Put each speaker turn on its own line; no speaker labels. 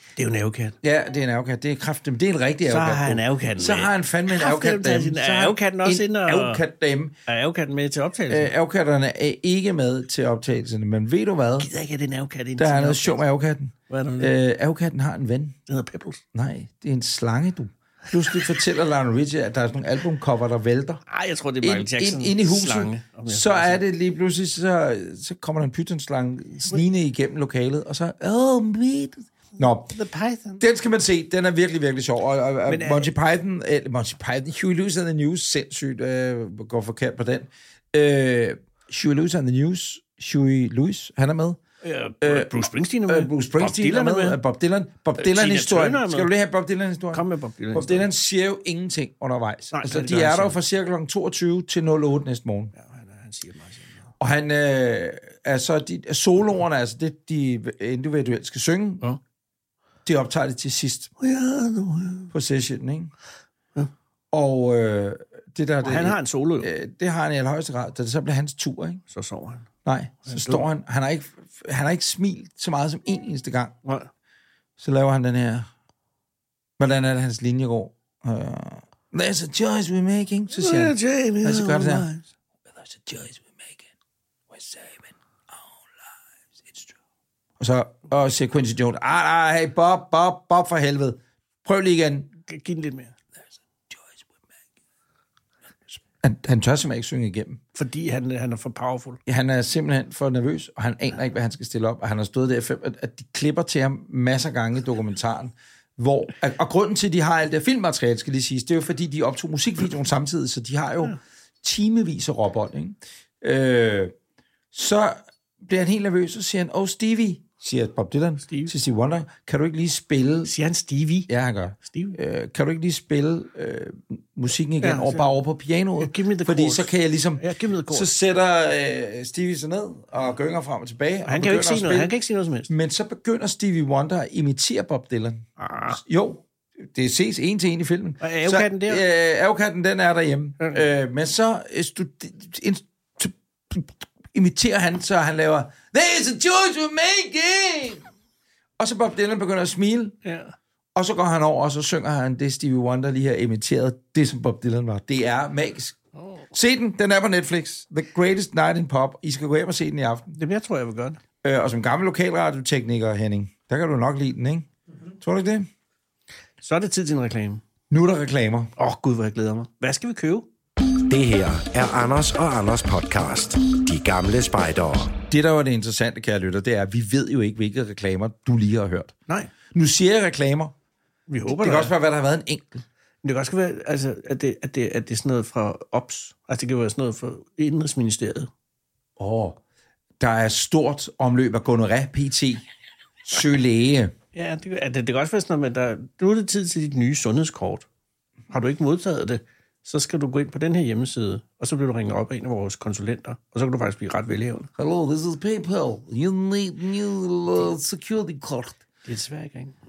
er jo nervekat.
Ja, det er en avokat. Det er kraft, det er en rigtig
Så
avokat.
har han avokatten
Så
med.
har han fandme en
Kraftedeme
avokat
tager
dame.
sin-
Så
er
har han
avokatten også
en
inde og-
avokat dame.
Er afkatten med til optagelsen?
Øh, Avokatterne er ikke med til optagelserne, men ved du hvad?
Jeg gider ikke, at det er en afkat ind
Der
til
er
en
noget sjovt med avokatten.
Hvad er der med
Øh, avokatten har en ven.
Den hedder Pebbles.
Nej, det er en slange, du. Pludselig fortæller Lionel Richie, at der er sådan nogle albumcover, der vælter.
Ej, jeg tror, det er
Ind,
Michael Jackson.
ind, ind i huset,
slange, om jeg
så
skal sige.
er det lige pludselig, så, så kommer der en pythonslange snigende igennem lokalet, og så, oh, meet. Nå,
The Python.
Den skal man se. Den er virkelig, virkelig sjov. Og, og, og
Men er-
Monty Python, eller Monty Python, Huey Lewis and the News, sindssygt, øh, går forkert på den. Øh, Huey Lewis and the News, Huey Lewis, han er med.
Øh, Bruce Springsteen er med.
Øh, Bruce Springsteen
Bob Dylan
er med. Øh, Bob Dylan. Bob Dylan-historien.
Tina Turner er med.
Skal du lige have Bob Dylan-historien?
Kom med Bob Dylan.
Bob Dylan siger jo ingenting undervejs.
Nej,
Nej, altså,
det
de
gør han
er der jo
selv.
fra cirka kl. 22 til 08 næste morgen.
Ja, han, han siger meget sjældent. noget.
Og han øh, er så... De, soloerne, altså det, de individuelt skal synge,
Ja.
det optager det til sidst på sessionen, ikke? Og øh, det der... Det,
Han har en solo, jo.
øh, det har han i allerhøjeste grad. Da det så bliver hans tur, ikke?
så sover han.
Nej, så står han... Han har, ikke, han har ikke smilt så meget som en eneste gang.
Nej.
Så laver han den her... Hvordan er det, hans linje går? Uh, there's a choice we're making, så siger Altså, han.
Jamie,
Lad os gøre det der.
There's a choice we make it. We're saving.
Og så og siger Quincy Jones, ah, nej, hey, Bob, Bob, Bob for helvede. Prøv lige igen.
Giv den lidt mere.
Han, han tør simpelthen ikke synge igennem.
Fordi han, han er for powerful.
han er simpelthen for nervøs, og han aner ikke, hvad han skal stille op. Og han har stået der, i fem, at- at de klipper til ham masser af gange i dokumentaren. Hvor, at, og grunden til, at de har alt det her filmmateriale, skal lige siges, det er jo, fordi de optog musikvideoen samtidig, så de har jo timevis af råbånd. Ikke? Øh, så bliver han helt nervøs, og siger han, oh Stevie, siger Bob Dylan
Steve.
til Steve Wonder, kan du ikke lige spille...
Siger han Stevie?
Ja, han gør.
Steve?
Øh, kan du ikke lige spille øh, musikken igen,
Ja,
ja, og
så-
bare over på pianoet?
Ja, give me the
Fordi
chords.
så kan jeg ligesom...
Ja, give me the chords.
så sætter øh, Stevie sig ned og gynger frem og tilbage. og
Han kan jo
begynder
ikke
at
sige noget.
spille.
Han kan ikke sige noget som helst.
Men så begynder Stevie Wonder at imitere Bob Dylan. Ah. Jo, det ses en til en i filmen.
Og ærgerkatten
Så,
der?
Øh, ærgerkatten, den er derhjemme. Øh, men så, øh, stu- in, så imiterer han, så han laver... There's a choice we're making! Og så Bob Dylan begynder at smile,
Ja.
og så går han over, og så synger han det, Stevie Wonder lige har imiteret, det som Bob Dylan var. Det er magisk. Se den, den er på Netflix. The Greatest Night in Pop. I skal gå hjem og se den i aften.
Jamen, jeg tror, jeg vil gøre det.
Øh, og som gammel lokalradiotekniker, Henning, der kan du nok lide den, ikke? Mm-hmm. Tror du ikke det?
Så er det tid til en reklame.
Nu er der reklamer.
Åh, oh, Gud, hvor jeg glæder mig. Hvad skal vi købe?
Det her er Anders og Anders podcast. De gamle spejdere.
Det, der var det interessante, kære lytter, det er, at vi ved jo ikke, hvilke reklamer du lige har hørt.
Nej,
Nu siger jeg reklamer.
vi håber
Det kan
da.
også være, hvad der har været en enkelt.
Men Det kan også være, altså, at, det, at, det, at det er sådan noget fra OPS. Altså, det kan være sådan noget fra Indrigsministeriet.
Åh, der er stort omløb af gonoré, PT, søg læge.
Ja, det, at det, det kan også være sådan noget med, at der, nu er det tid til dit nye sundhedskort. Har du ikke modtaget det, så skal du gå ind på den her hjemmeside, og så bliver du ringet op af en af vores konsulenter, og så kan du faktisk blive ret velhævende.
Hello, this is PayPal. You need new uh, security card.
Det er desværre ikke, ikke?